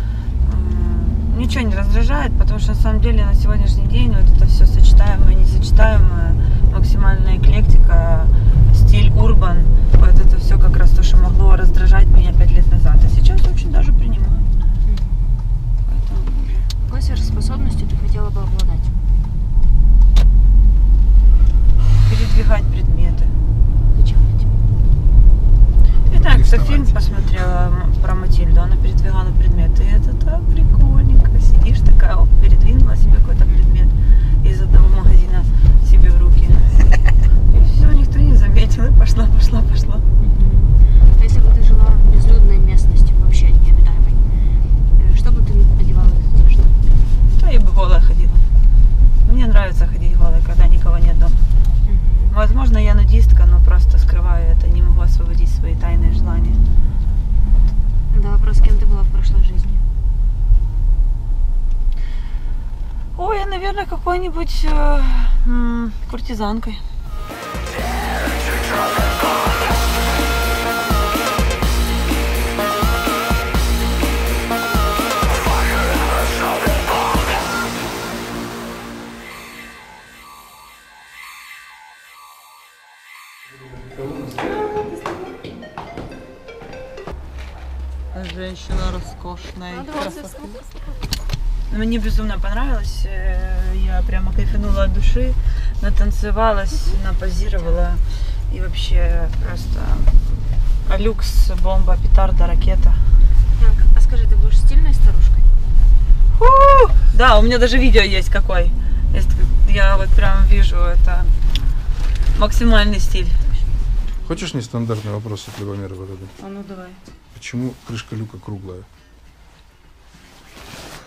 ничего не раздражает, потому что на самом деле на сегодняшний день вот это все сочетаемое, несочетаемое, максимальная эклектика, стиль урбан, вот это все как раз то, что могло раздражать меня пять лет назад. А сейчас очень даже принимаю. Поэтому Какой сверхспособностью ты хотела бы обладать? передвигать предметы. Зачем это тебе? Рисовать. фильм посмотрела про Матильду, она передвигала предметы. И это так прикольненько. Сидишь такая, оп, передвинула себе какой-то предмет из одного магазина себе в руки. И все, никто не заметил. И пошла, пошла, пошла. А если бы ты жила в безлюдной местности, вообще необитаемой, э, что бы ты одевала из одежды? Да, я бы голая ходила. Мне нравится ходить голой, когда никого нет дома. Возможно, я нудистка, но просто скрываю это, не могу освободить свои тайные желания. Тогда вопрос, кем ты была в прошлой жизни? Ой, я, наверное, какой-нибудь э, м, куртизанкой. Женщина роскошная. Мне безумно понравилось. э, Я прямо кайфанула от души, натанцевалась, напозировала. И вообще просто люкс, бомба, петарда, ракета. Янка, а скажи, ты будешь стильной старушкой? Фу! Да, у меня даже видео есть какой. Есть- Я вот прям вижу это максимальный стиль. Хочешь нестандартный вопрос от Любомирова задать? А ну давай. Почему крышка люка круглая?